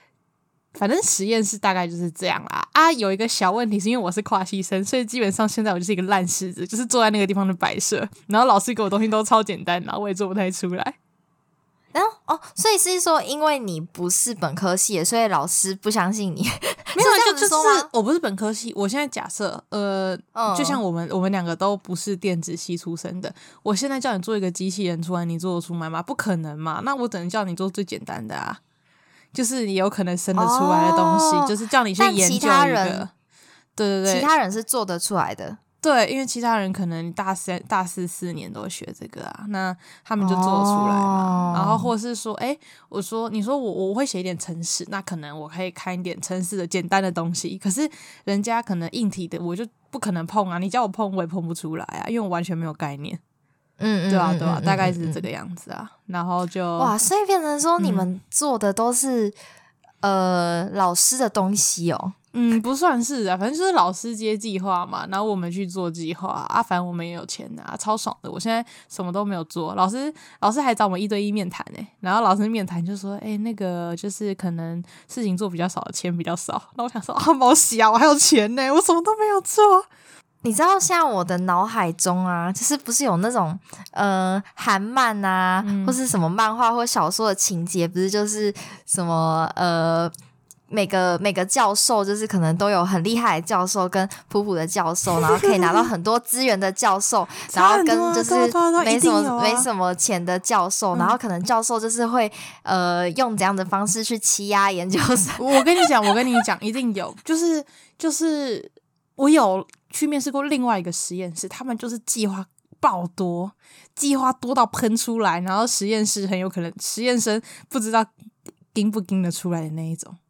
反正实验室大概就是这样啦。啊，有一个小问题是因为我是跨系生，所以基本上现在我就是一个烂柿子，就是坐在那个地方的摆设。然后老师给我东西都超简单，然后我也做不太出来。然后哦，所以是说因为你不是本科系的，所以老师不相信你？没有，就就是我不是本科系。我现在假设，呃，嗯、就像我们我们两个都不是电子系出身的，我现在叫你做一个机器人出来，你做得出来吗？不可能嘛。那我只能叫你做最简单的啊。就是有可能生得出来的东西，哦、就是叫你去研究一个。对对对，其他人是做得出来的。对，因为其他人可能大三、大四四年都学这个啊，那他们就做得出来嘛。哦、然后或者是说，哎、欸，我说，你说我我会写一点程式，那可能我可以看一点程式的简单的东西。可是人家可能硬体的，我就不可能碰啊。你叫我碰，我也碰不出来啊，因为我完全没有概念。嗯，对啊，对啊，大概是这个样子啊，然后就哇，所以变成说你们做的都是、嗯、呃老师的东西哦，嗯，不算是啊，反正就是老师接计划嘛，然后我们去做计划啊，反正我们也有钱拿、啊，超爽的。我现在什么都没有做，老师老师还找我们一对一面谈诶，然后老师面谈就说，哎、欸，那个就是可能事情做比较少，钱比较少。那我想说啊，毛喜啊，我还有钱呢，我什么都没有做。你知道，像我的脑海中啊，就是不是有那种呃韩漫啊，嗯、或是什么漫画或小说的情节，不是就是什么呃每个每个教授，就是可能都有很厉害的教授跟普普的教授，然后可以拿到很多资源的教授，然后跟就是没什么没什么钱的教授，然后可能教授就是会呃用怎样的方式去欺压研究生。我跟你讲，我跟你讲，一定有，就是就是我有。去面试过另外一个实验室，他们就是计划爆多，计划多到喷出来，然后实验室很有可能实验生不知道盯不盯得出来的那一种